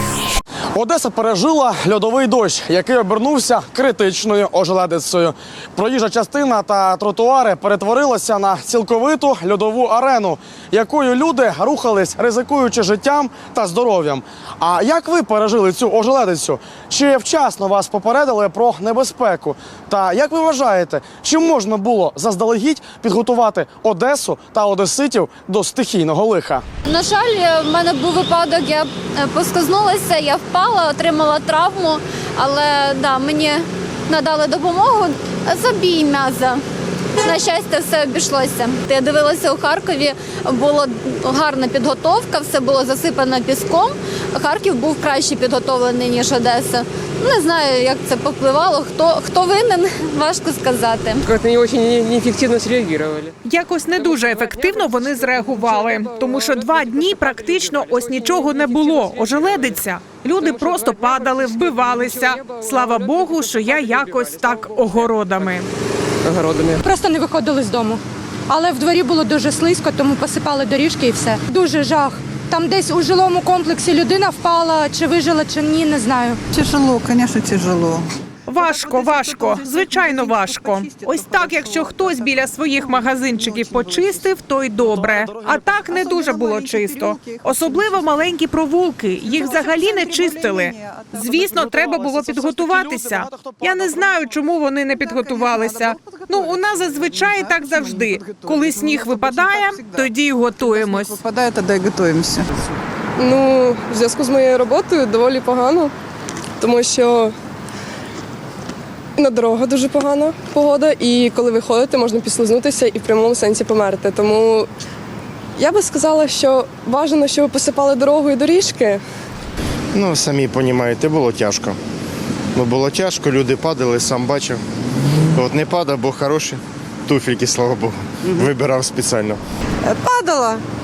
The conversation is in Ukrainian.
Одеса пережила льодовий дощ, який обернувся критичною ожеледицею. Проїжджа частина та тротуари перетворилися на цілковиту льодову арену, якою люди рухались, ризикуючи життям та здоров'ям. А як ви пережили цю ожеледицю? Чи вчасно вас попередили про небезпеку? Та як ви вважаєте, чи можна було заздалегідь підготувати Одесу та одеситів до стихійного лиха? На жаль, в мене був випадок, я е, поскользнулася, я впала, отримала травму, але да, мені надали допомогу. Забій м'яза. На щастя, все обійшлося. Я дивилася у Харкові, була гарна підготовка, все було засипано піском. Харків був краще підготовлений, ніж Одеса. Не знаю, як це попливало. Хто, хто винен, важко сказати. Не очень не- неэффективно среагировали. Якось не дуже ефективно вони зреагували, тому що два дні практично ось нічого не було. Ожеледиться. Люди просто падали, вбивалися. Слава Богу, що я якось так огородами. Огородами. Просто не виходили з дому. Але в дворі було дуже слизько, тому посипали доріжки і все. Дуже жах. Там десь у жилому комплексі людина впала, чи вижила, чи ні, не знаю. Тяжело, звісно, тяжело. Важко, важко, звичайно, важко. Ось так, якщо хтось біля своїх магазинчиків почистив, то й добре. А так не дуже було чисто. Особливо маленькі провулки. Їх взагалі не чистили. Звісно, треба було підготуватися. Я не знаю, чому вони не підготувалися. Ну, у нас зазвичай так завжди. Коли сніг випадає, тоді й готуємось. Выпадает, тогда и готовимся. Ну, в зв'язку з моєю роботою доволі погано, тому що на дорога дуже погана погода, і коли ви ходите, можна підслизнутися і в прямому сенсі померти. Тому я би сказала, що бажано, щоб посипали дорогу і доріжки. Ну, самі розумієте, було тяжко. Бо було тяжко, люди падали, сам бачив. От не падав, бо хороші туфельки, слава Богу. Вибирав спеціально. Падала.